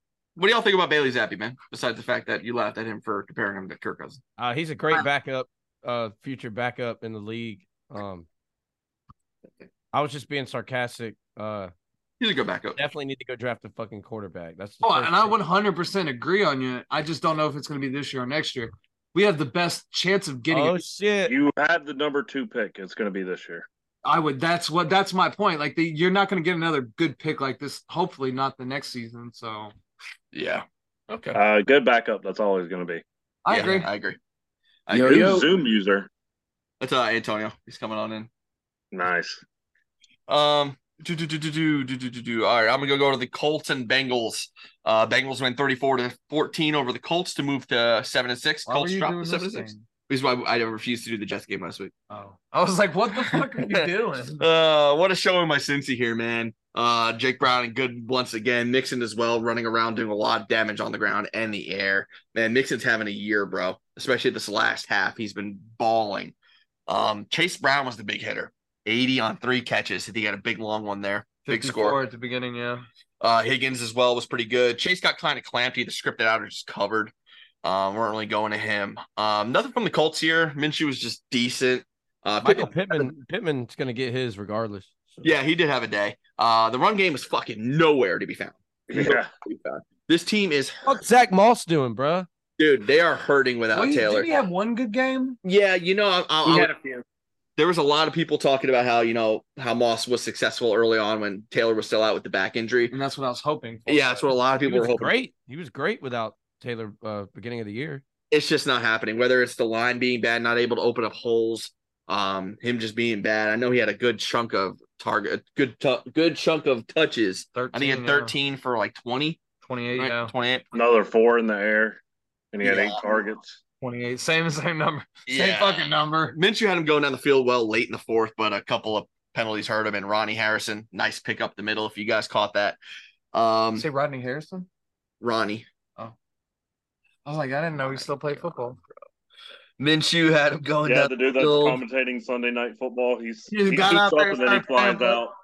do y'all think about Bailey Zappi, man? Besides the fact that you laughed at him for comparing him to Kirk Cousins. Uh, he's a great backup, uh, future backup in the league. Um, I was just being sarcastic. Uh, He's a good backup. definitely need to go draft a fucking quarterback. That's the Oh, first and I thing. 100% agree on you. I just don't know if it's going to be this year or next year. We have the best chance of getting Oh it. shit! you had the number two pick. It's going to be this year. I would. That's what. That's my point. Like the, you're not going to get another good pick like this. Hopefully not the next season. So Yeah. Okay. Uh, good backup. That's always going to be. I Yeah, agree. I agree. I Good agree. Zoom user. That's uh, Antonio. He's coming on in. Nice. Um, do do do do do do do do do. All right, I'm gonna go go to the Colts and Bengals. Uh, Bengals win 34 to 14 over the Colts to move to seven and six. Why were Colts you dropped doing to seven and this six. thing? This is why I refused to do the Jets game last week. Oh, I was like, what the fuck are you doing? Uh, what a showing by Cincy here, man. Uh, Jake Brown and good once again. Mixon as well, running around doing a lot of damage on the ground and the air. Man, Mixon's having a year, bro. Especially this last half, he's been balling. Um, Chase Brown was the big hitter, 80 on three catches. He got a big long one there, big 54 score. at the beginning. Yeah, Uh, Higgins as well was pretty good. Chase got kind of clamped. The scripted out or just covered. Um, weren't really going to him. Um, nothing from the Colts here. Minshew was just decent. Uh, Michael Pickett- Pittman. Pittman's gonna get his regardless. So. yeah, he did have a day. Uh, the run game is fucking nowhere to be found. Yeah. This team is, What's Zach Moss doing, bruh? dude, they are hurting without Well, he- Taylor. Did he have one good game? yeah, you know, I, I, I, a few. there was a lot of people talking about how you know how Moss was successful early on when Taylor was still out with the back injury. And that's what I was hoping. For. Yeah, that's what a lot of Mm-hmm. He people were was hoping. great. He was great without Taylor. Uh, beginning of the year. it's just not happening. Whether it's the line being bad, not able to open up holes, um, him just being bad. I know he had a good chunk of target, a good tu- good chunk of touches. 13, I think he had yeah. 13 for like 20, 28, right? yeah, 28. Another four in the air, and he had eight Yeah. targets. 28. Same, same number. Same Yeah. fucking number. Minshew had him going down the field well late in the fourth, but a couple of penalties hurt him. And Ronnie Harrison, nice pick up the middle. If you guys caught that, um, Say Rodney Harrison. Ronnie I was like, I didn't know he still played football. Minshew had him Oh, going Yeah, down the dude that's Bill. commentating Sunday night football. He's He's he got shoots out up there and then he and started flies playing out.